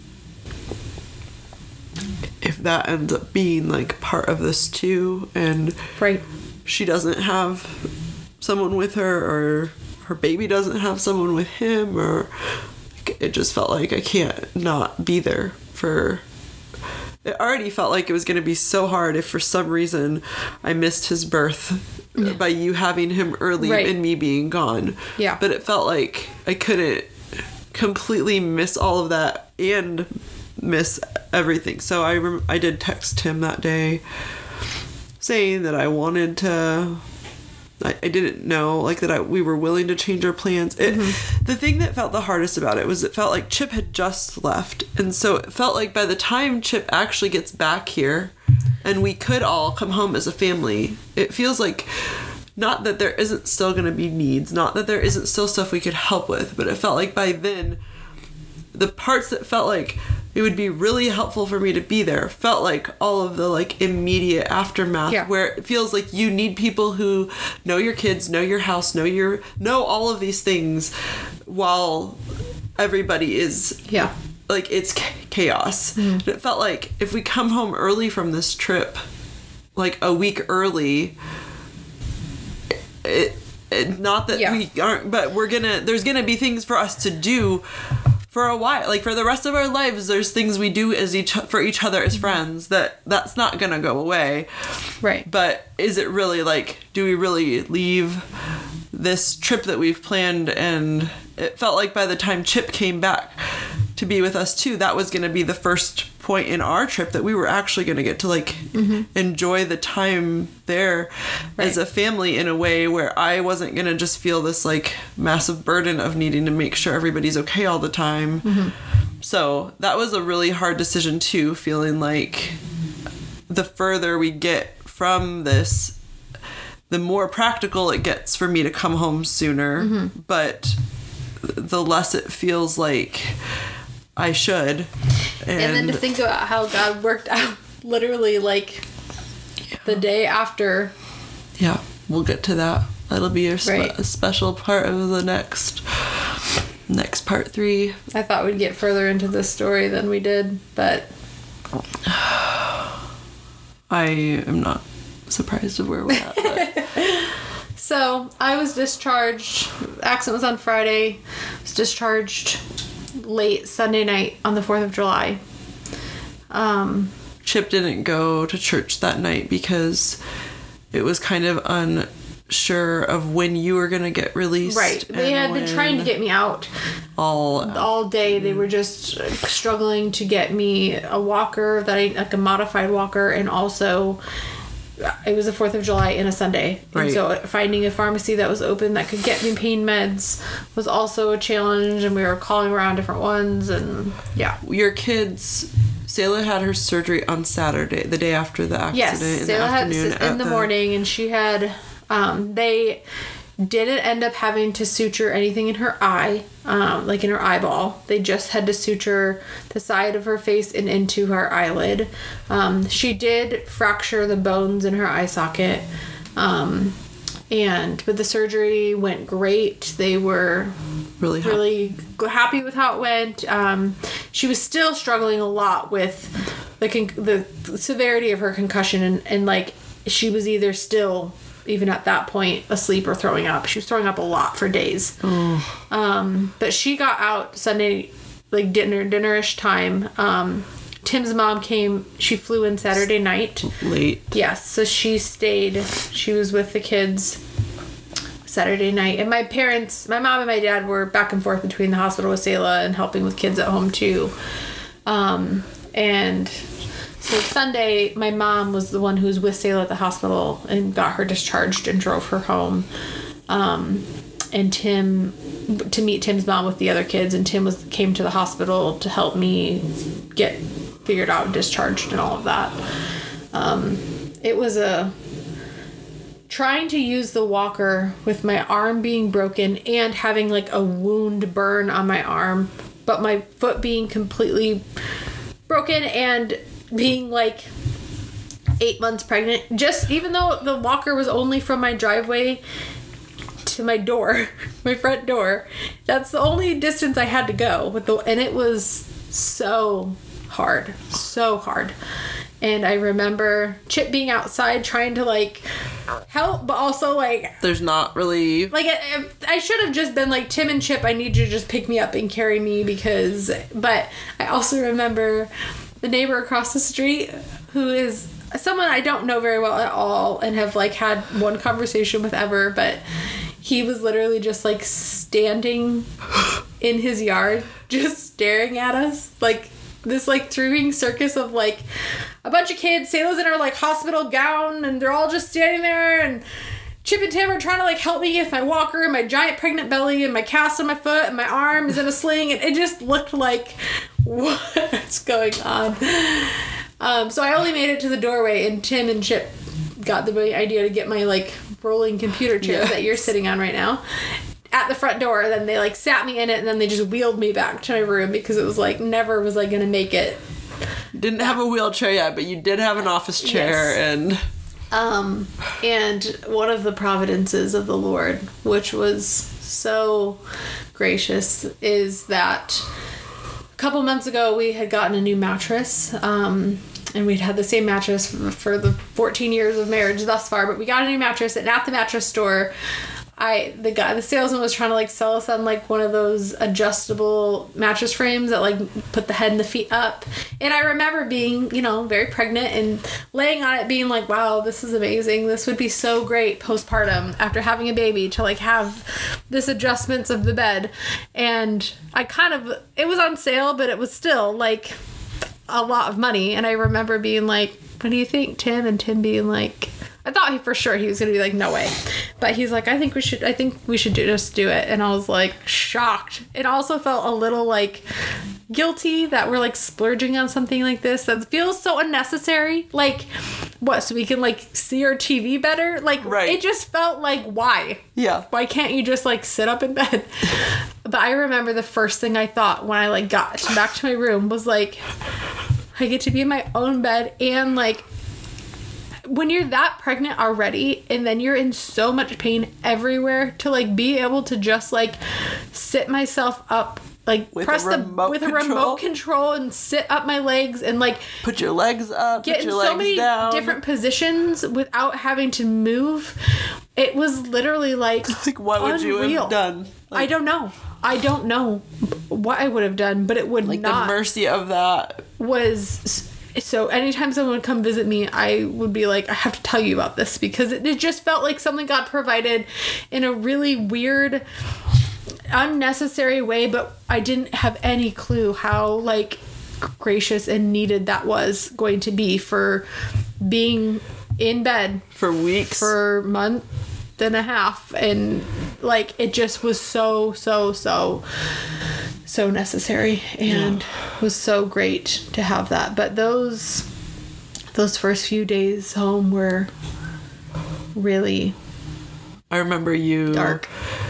if that ends up being like part of this too and right. she doesn't have someone with her or her baby doesn't have someone with him or it just felt like I can't not be there for it already felt like it was going to be so hard if for some reason I missed his birth by you having him early Right. and me being gone. Yeah. But it felt like I couldn't completely miss all of that and miss everything. So I rem- I did text him that day saying that I wanted to I, I didn't know like that I, we were willing to change our plans. It, mm-hmm. The thing that felt the hardest about it was it felt like Chip had just left, and so it felt like by the time Chip actually gets back here, and we could all come home as a family, it feels like not that there isn't still going to be needs, not that there isn't still stuff we could help with, but it felt like by then the parts that felt like it would be really helpful for me to be there felt like all of the like immediate aftermath Yeah. where it feels like you need people who know your kids know your house know your know all of these things while everybody is Yeah. like it's chaos. Mm. And it felt like if we come home early from this trip like a week early it, it not that Yeah. we aren't but we're gonna there's gonna be things for us to do for a while like for the rest of our lives there's things we do as each for each other as friends that that's not gonna go away Right. but is it really like do we really leave this trip that we've planned and it felt like by the time chip came back to be with us too. That was going to be the first point in our trip that we were actually going to get to like enjoy the time there as a family in a way where i wasn't going to just feel this like massive burden of needing to make sure everybody's okay all the time. So that was a really hard decision too feeling like the further we get from this, the more practical it gets for me to come home sooner. Mm-hmm. But the less it feels like I should. And, and then to think about how God worked out literally like the day after. yeah, we'll get to that. That'll be a, spe- Right. a special part of the next next part three. I thought we'd get further into this story than we did, but I am not surprised of where we're at. So I was discharged. Accident was on Friday. Was discharged late Sunday night on the Fourth of July. Um, Chip didn't go to church that night because it was kind of unsure of when you were gonna get released. right. They had been trying to get me out all all day. They were just struggling to get me a walker that I like a modified walker, and also it was the Fourth of July and a Sunday, and so finding a pharmacy that was open that could get me pain meds was also a challenge. And we were calling around different ones, and yeah. your kids. Selah had her surgery on Saturday, the day after the accident Yes, in the Sarah had in the, morning, and she had. Um, they didn't end up having to suture anything in her eye, um, like in her eyeball. They just had to suture the side of her face and into her eyelid. Um, she did fracture the bones in her eye socket. Um, and but the surgery went great. They were really, happy. really happy with how it went. Um, she was still struggling a lot with the con- the severity of her concussion, and, and like she was either still, even at that point, asleep or throwing up. She was throwing up a lot for days. Um, but she got out Sunday, like dinner dinnerish time. Um, Tim's mom came. She flew in Saturday night. late. Yes, so she stayed. She was with the kids Saturday night, and my parents, my mom and my dad, were back and forth between the hospital with Selah and helping with kids at home too. Um, and so Sunday, my mom was the one who was with Selah at the hospital and got her discharged and drove her home. Um, and Tim to meet Tim's mom with the other kids, and Tim was came to the hospital to help me get figured out, discharged, and all of that. Um, it was a trying to use the walker with my arm being broken and having like a wound burn on my arm, but my foot being completely broken and being like eight months pregnant. Just even though the walker was only from my driveway to my door, my front door, that's the only distance I had to go with the, and it was so hard, so hard. And I remember Chip being outside trying to like help, but also like There's not really. like I, I should have just been like Tim and Chip. I need you to just pick me up and carry me because. But I also remember the neighbor across the street who is someone I don't know very well at all and have like had one conversation with ever, but he was literally just like standing in his yard, just staring at us like this like throwing circus of like a bunch of kids. Selah's in her like hospital gown, and they're all just standing there and. Chip and Tim are trying to like help me with my walker and my giant pregnant belly and my cast on my foot and my arm is in a sling and it just looked like what's going on. Um, so I only made it to the doorway and Tim and Chip got the idea to get my like rolling computer chair that you're sitting on right now at the front door. and Then they like sat me in it and then they just wheeled me back to my room because it was like never was I gonna make it Didn't have a wheelchair yet, but you did have an office chair, Yes. and Um, and one of the providences of the Lord, which was so gracious, is that a couple months ago we had gotten a new mattress. Um, and we'd had the same mattress f- for the 14 years of marriage thus far, but we got a new mattress, and at the mattress store, I the guy the salesman was trying to like sell us on like one of those adjustable mattress frames that like put the head and the feet up. And I remember being, you know, very pregnant and laying on it being like, wow, this is amazing. This would be so great postpartum after having a baby to like have this adjustments of the bed. And I kind of it was on sale, but it was still like a lot of money. And I remember being like, what do you think, Tim? And Tim being like, I thought he for sure he was gonna be like, no way. But he's like, I think we should I think we should do, just do it. And I was like shocked. It also felt a little like guilty that we're like splurging on something like this that feels so unnecessary. Like what, so we can like see our TV better? Like Right. it just felt like why? yeah. why can't you just like sit up in bed but i remember the first thing i thought when i like got back to my room was like i get to be in my own bed and like when you're that pregnant already and then you're in so much pain everywhere to like be able to just like sit myself up like With press the with a remote control and sit up my legs and like Put your legs up. get in so many down. different positions without having to move. It was literally like Like, what would you unreal. have done? I don't know. I don't know what I would have done, but it would Like not the mercy of that. was so anytime someone would come visit me i would be like i have to tell you about this because it, it just felt like something got provided in a really weird unnecessary way but i didn't have any clue how like gracious and needed that was going to be for being in bed For weeks. for a month and a half and like it just was so so so so necessary and was so great to have that but those those first few days home were really I remember you. dark